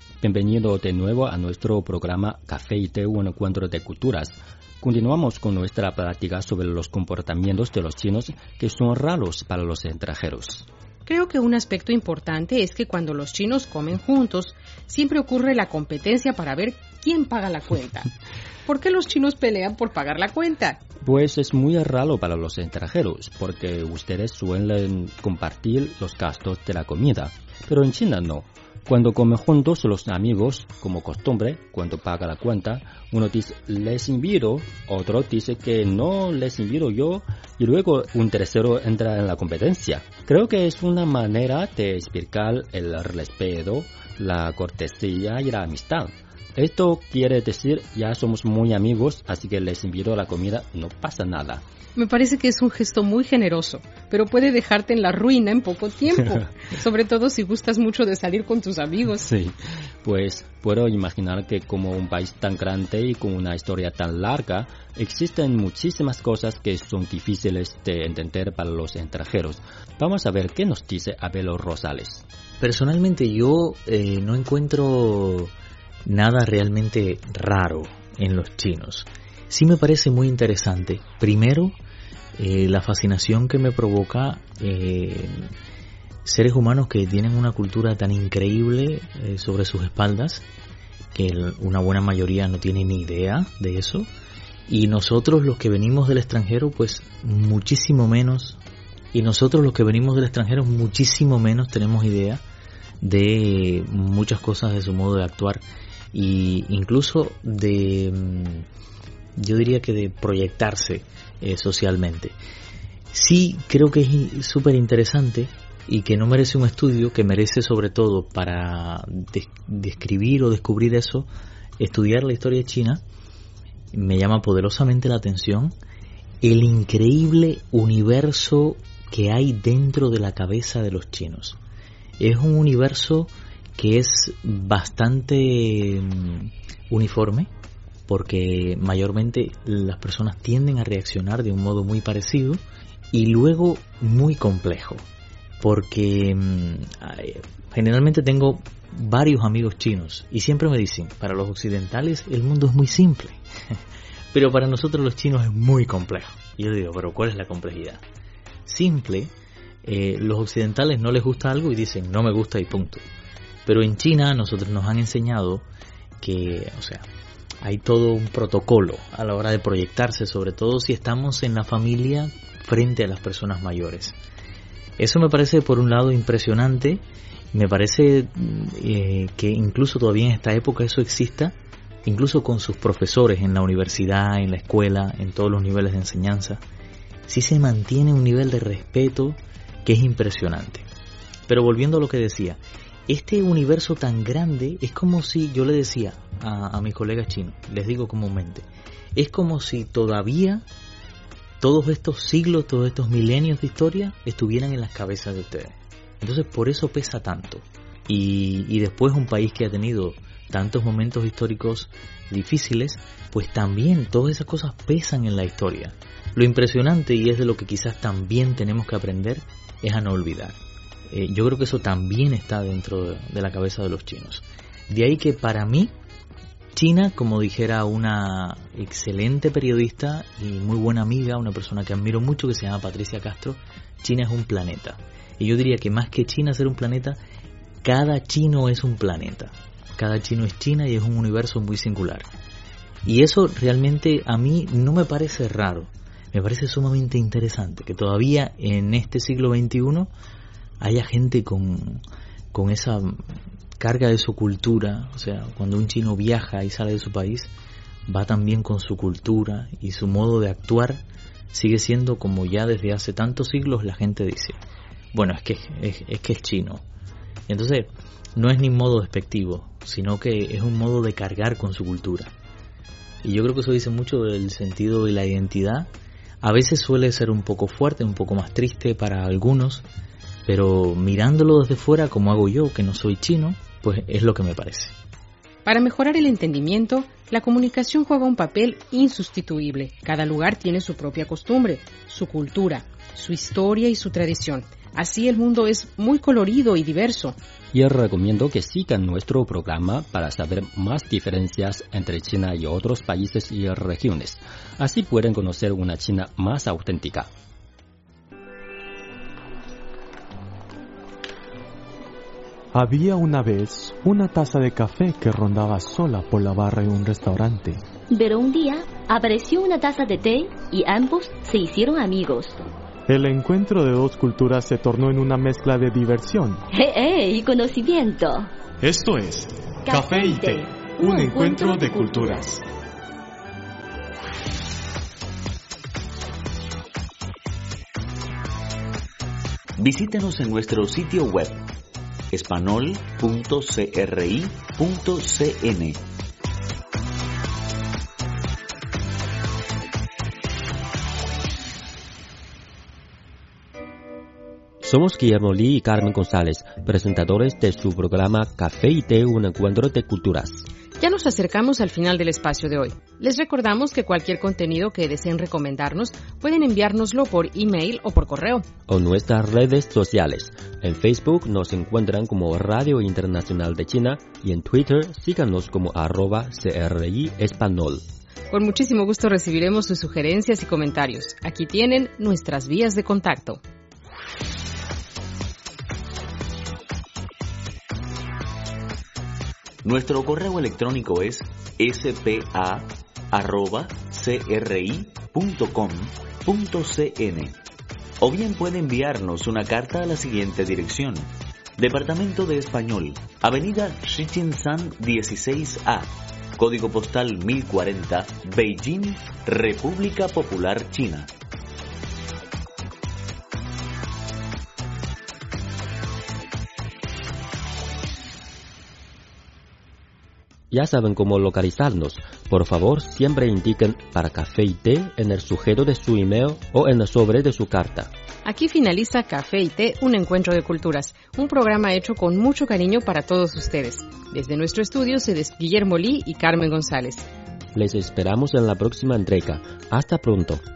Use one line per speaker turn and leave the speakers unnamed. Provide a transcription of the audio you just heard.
Bienvenido de nuevo a nuestro programa Café y Té, un encuentro de culturas. Continuamos con nuestra práctica sobre los comportamientos de los chinos que son raros para los extranjeros.
Creo que un aspecto importante es que cuando los chinos comen juntos, siempre ocurre la competencia para ver quién paga la cuenta. ¿Por qué los chinos pelean por pagar la cuenta?
Pues es muy raro para los extranjeros, porque ustedes suelen compartir los gastos de la comida, pero en China no. Cuando comen juntos los amigos, como costumbre, cuando paga la cuenta, uno dice les invito, otro dice que no les invito yo, y luego un tercero entra en la competencia. Creo que es una manera de explicar el respeto, la cortesía y la amistad. Esto quiere decir ya somos muy amigos, así que les invito a la comida, no pasa nada.
Me parece que es un gesto muy generoso, pero puede dejarte en la ruina en poco tiempo, sobre todo si gustas mucho de salir con tus amigos.
Sí, pues puedo imaginar que como un país tan grande y con una historia tan larga, existen muchísimas cosas que son difíciles de entender para los extranjeros. Vamos a ver qué nos dice Abelo Rosales.
Personalmente yo eh, no encuentro nada realmente raro en los chinos. Sí me parece muy interesante. Primero, eh, la fascinación que me provoca eh, seres humanos que tienen una cultura tan increíble eh, sobre sus espaldas, que una buena mayoría no tiene ni idea de eso. Y nosotros los que venimos del extranjero, pues muchísimo menos. Y nosotros los que venimos del extranjero, muchísimo menos tenemos idea de muchas cosas de su modo de actuar y incluso de, mm, yo diría que de proyectarse eh, socialmente. Sí creo que es súper interesante y que no merece un estudio, que merece sobre todo para describir o descubrir eso, estudiar la historia China, me llama poderosamente la atención el increíble universo que hay dentro de la cabeza de los chinos. Es un universo que es bastante mm, uniforme porque mayormente las personas tienden a reaccionar de un modo muy parecido y luego muy complejo porque mm, generalmente tengo varios amigos chinos y siempre me dicen para los occidentales el mundo es muy simple pero para nosotros los chinos es muy complejo y yo digo pero ¿cuál es la complejidad? simple eh, los occidentales no les gusta algo y dicen no me gusta y punto pero en China nosotros nos han enseñado que, o sea, hay todo un protocolo a la hora de proyectarse, sobre todo si estamos en la familia frente a las personas mayores. Eso me parece por un lado impresionante, me parece eh, que incluso todavía en esta época eso exista, incluso con sus profesores en la universidad, en la escuela, en todos los niveles de enseñanza, sí se mantiene un nivel de respeto que es impresionante. Pero volviendo a lo que decía, este universo tan grande es como si yo le decía a, mis colegas chinos, les digo comúnmente, es como si todavía todos estos siglos, todos estos milenios de historia estuvieran en las cabezas de ustedes. Entonces por eso pesa tanto. Y, y después un país que ha tenido tantos momentos históricos difíciles, pues también todas esas cosas pesan en la historia. Lo impresionante, y es de lo que quizás también tenemos que aprender, es a no olvidar. Eh, yo creo que eso también está dentro de, la cabeza de los chinos. De ahí que para mí, China, como dijera una excelente periodista y muy buena amiga, una persona que admiro mucho que se llama Patricia Castro, China es un planeta. Y yo diría que más que China ser un planeta, cada chino es un planeta. Cada chino es China y es un universo muy singular. Y eso realmente a mí no me parece raro, me parece sumamente interesante que todavía en este siglo XXI haya gente con, con esa carga de su cultura, o sea, cuando un chino viaja y sale de su país, va también con su cultura y su modo de actuar sigue siendo como ya desde hace tantos siglos la gente dice, bueno, es que es, es que es chino. Entonces, no es ni modo despectivo, sino que es un modo de cargar con su cultura. Y yo creo que eso dice mucho del sentido y la identidad. A veces suele ser un poco fuerte, un poco más triste para algunos, pero mirándolo desde fuera como hago yo, que no soy chino, pues es lo que me parece.
Para mejorar el entendimiento, la comunicación juega un papel insustituible. Cada lugar tiene su propia costumbre, su cultura, su historia y su tradición. Así el mundo es muy colorido y diverso.
Y recomiendo que sigan nuestro programa para saber más diferencias entre China y otros países y regiones. Así pueden conocer una China más auténtica.
Había una vez una taza de café que rondaba sola por la barra de un restaurante.
Pero un día apareció una taza de té y ambos se hicieron amigos.
El encuentro de dos culturas se tornó en una mezcla de diversión.
¡Eh, eh! Y conocimiento.
Esto es Café y Té, un encuentro de culturas.
Visítenos en nuestro sitio web espanol.cri.cn.
Somos Guillermo Lee y Carmen González, presentadores de su programa Café y Té, un encuentro de culturas.
Nos acercamos al final del espacio de hoy. Les recordamos que cualquier contenido que deseen recomendarnos pueden enviárnoslo por email o por correo.
O nuestras redes sociales. En Facebook nos encuentran como Radio Internacional de China y en Twitter síganos como arroba CRI Español.
Con muchísimo gusto recibiremos sus sugerencias y comentarios. Aquí tienen nuestras vías de contacto.
Nuestro correo electrónico es spa.cri.com.cn o bien puede enviarnos una carta a la siguiente dirección. Departamento de Español, Avenida Shichinshan 16A, Código Postal 1040, Beijing, República Popular China.
Ya saben cómo localizarnos. Por favor, siempre indiquen para café y té en el sujeto de su email o en el sobre de su carta.
Aquí finaliza Café y Té, un encuentro de culturas, un programa hecho con mucho cariño para todos ustedes. Desde nuestro estudio se des Guillermo Lee y Carmen González.
Les esperamos en la próxima entrega. Hasta pronto.